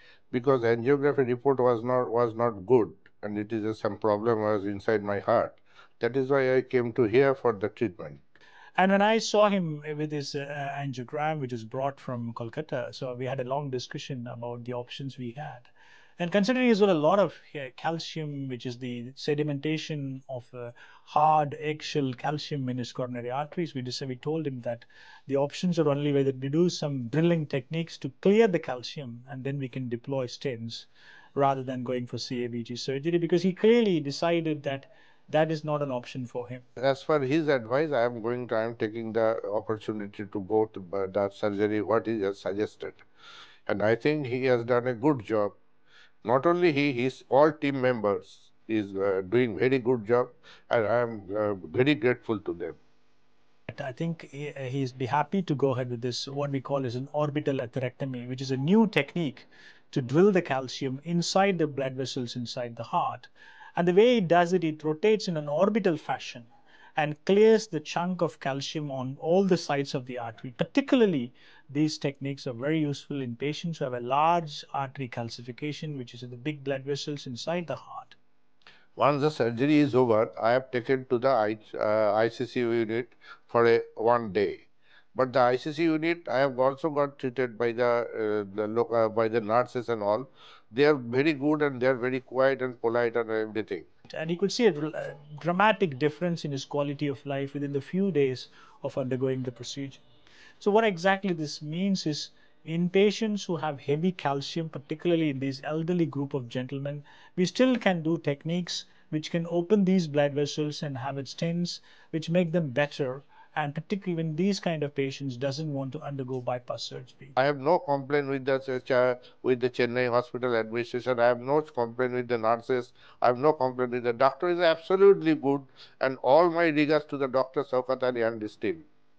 because angiography report was not was not good and it is some problem was inside my heart. That is why I came to here for the treatment. And when I saw him with his uh, angiogram, which was brought from Kolkata, so we had a long discussion about the options we had. And considering as well a lot of uh, calcium, which is the sedimentation of uh, hard eggshell calcium in his coronary arteries, we, just, we told him that the options are only whether to do some drilling techniques to clear the calcium and then we can deploy stents rather than going for CABG surgery because he clearly decided that that is not an option for him. As for his advice, I am going to, I am taking the opportunity to go to the surgery what he has suggested. And I think he has done a good job not only he, his all team members is uh, doing very good job and I am uh, very grateful to them. I think he, he's be happy to go ahead with this, what we call is an orbital atherectomy, which is a new technique to drill the calcium inside the blood vessels inside the heart. And the way it does it, it rotates in an orbital fashion and clears the chunk of calcium on all the sides of the artery. Particularly, these techniques are very useful in patients who have a large artery calcification, which is in the big blood vessels inside the heart. Once the surgery is over, I have taken to the I, uh, ICC unit for a one day. But the ICC unit, I have also got treated by the, uh, the uh, by the nurses and all. They are very good and they are very quiet and polite and everything and he could see a, a, uh, dramatic difference in his quality of life within the few days of undergoing the procedure. So what exactly this means is in patients who have heavy calcium, particularly in this elderly group of gentlemen, we still can do techniques which can open these blood vessels and have its stents which make them better and particularly when these kind of patients doesn't want to undergo bypass surgery. I have no complaint with the uh, with the Chennai hospital administration. I have no complaint with the nurses. I have no complaint with the doctor. is absolutely good, and all my regards to the doctor Showkathali and his team,